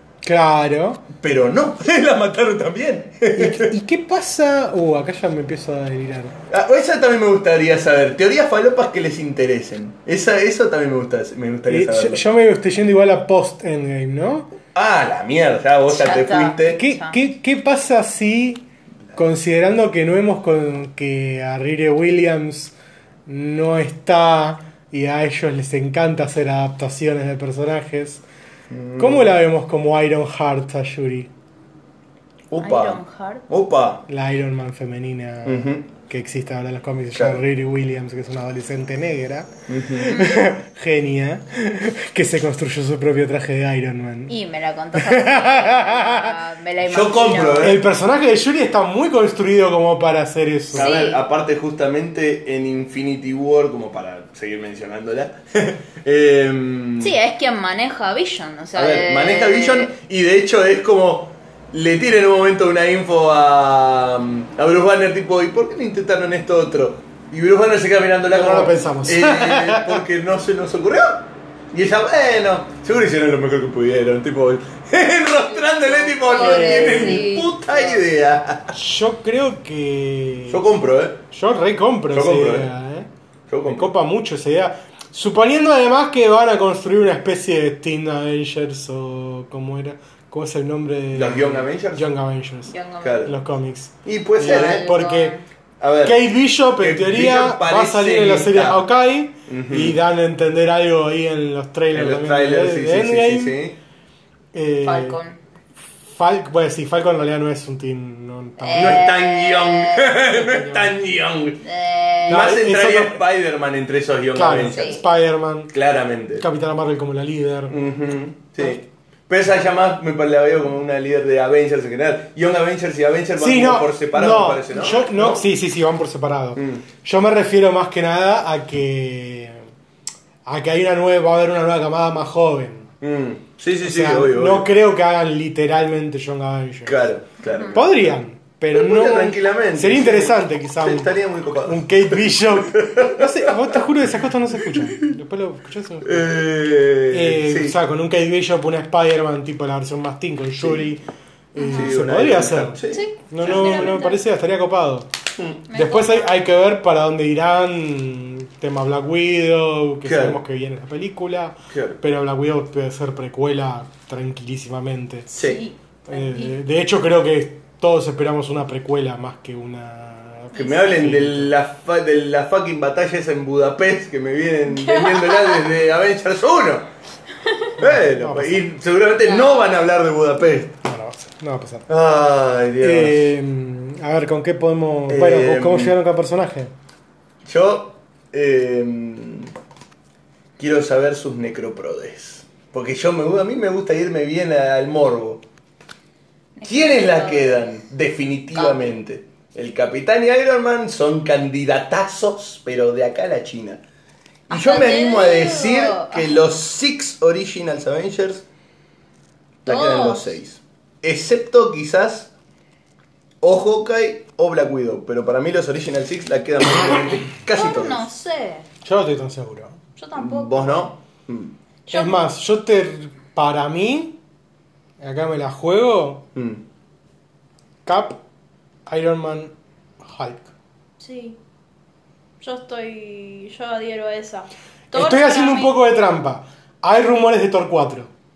Claro. Pero no, la mataron también. ¿Y qué pasa? Uh, acá ya me empiezo a delirar. Ah, esa también me gustaría saber. Teorías falopas que les interesen. Esa, eso también me, gusta, me gustaría Eh, yo, saber. yo me estoy yendo igual a post-endgame, ¿no? Ah, la mierda, ya vos ya, Ya te está. fuiste. ¿Qué, Ya. qué, qué pasa si, considerando que no hemos con que a Riri Williams no está y a ellos les encanta hacer adaptaciones de personajes, Mm. ¿cómo la vemos como Iron Heart a Yuri? Opa. Ironheart. Opa. La Iron Man femenina Ujú. que existe ahora en los cómics, se Claro. llama Riri Williams, que es una adolescente negra, genia, que se construyó su propio traje de Iron Man. Y me la contás así, me la- me la Yo imagino. compro, eh. El personaje de Yuri está muy construido como para hacer eso. A Sí. ver, aparte justamente en Infinity War, como para seguir mencionándola. em, Sí, es quien maneja Vision, o sea... a ver, eh, maneja Vision y de hecho es como... Le tira en un momento una info a, a Bruce Banner tipo, ¿y por qué no intentaron esto otro? Y Bruce Banner se queda mirándola No como... lo pensamos. "Eh, porque no se nos ocurrió. Y ella, bueno, seguro hicieron lo mejor que pudieron, tipo, enrostrándole, tipo, no tienen ni Pobrecito. puta idea. Yo creo que. Yo compro, ¿eh? Yo recompro Yo esa compro, idea, eh. Yo Me compro. copa mucho esa idea. Suponiendo además que van a construir una especie de Teen Avengers o como era. ¿Cómo es el nombre de. ¿Los Young Avengers? Young Avengers. Young Man. Claro. En los cómics. Y puede Eh, ser, Claro. ¿eh? Porque A ver. Kate Bishop en Kate teoría Bishop va a salir en la parece serie lista. Hawkeye Ujú. y dan a entender algo ahí en los trailers, En los también trailers, de- sí, de sí, sí, Endgame. sí, sí. Eh, Falcon. Fal- bueno, sí, Falcon en realidad no es un Teen. No, tan- No Eh, es tan young. no es tan young. Eh, No, Más eso entraría no- Spider-Man entre esos young claro, Avengers. sí. Spider-Man, Claramente. Capitana Marvel como la líder. Ujú, Sí. Pero esa ya más me la veo como una líder de Avengers en general. Young Avengers y Avengers van Sí, como no, por separado, no, me parece, ¿no? yo- no, Sí, sí, sí, van por separado. Mm. Yo me refiero más que nada a que. a que hay una nueva, va a haber una nueva camada más joven. Mm. Sí, sí, O sí, sea, obvio, no obvio. creo que hagan literalmente John Avengers. Claro, claro. Podrían, pero Podría no. tranquilamente, Sería sí. interesante, quizá. Sí, un- Estaría muy copado. Un Kate Bishop. No sé, vos te juro que esas cosas no se escuchan. Después lo escuchás. ¿no? Eh, Eh, sí. O sea, con un Kate Bishop, una Spider-Man, tipo la versión más teen, con Shuri. eh, Sí, se una idea. podría hacer. Sí. Sí, No, no, no me sinceramente. parece, estaría copado. Me Después hay, gusta. hay que ver para dónde irán. Tema Black Widow, que Claro. sabemos que viene en la película. Claro. Pero Black Widow puede ser precuela tranquilísimamente. Sí. Eh, de hecho, creo que todos esperamos una precuela más que una. Que me hablen de la, fa- de la fucking batalla esa en Budapest que me vienen vendiéndola desde Avengers 1. Bueno, No va a y seguramente no van a hablar de Budapest. No, no va a pasar, no va a pasar. Ay, Dios. Eh, a ver, ¿con qué podemos.? Eh, bueno, ¿con- ¿cómo llegaron cada personaje? Yo eh, quiero saber sus necroprodes. Porque yo me, a mí me gusta irme bien al morbo. ¿Quiénes la quedan? Definitivamente. El Capitán y Iron Man son candidatazos, pero de acá a la China. Y yo Hasta me te animo a digo. decir que los Six Originals Avengers la quedan Todos. los seis. Excepto quizás o Hawkeye o Black Widow. Pero para mí los Original Six la quedan prácticamente casi Yo todos. no sé. Yo no estoy tan seguro. Yo tampoco. ¿Vos no? Mm. Yo- Es más, yo te. Para mí, acá me la juego: Mm. Cap, Iron Man, Hulk. Sí. Yo estoy. Yo adhiero a esa. Estoy haciendo un poco de trampa. Hay rumores de Thor 4.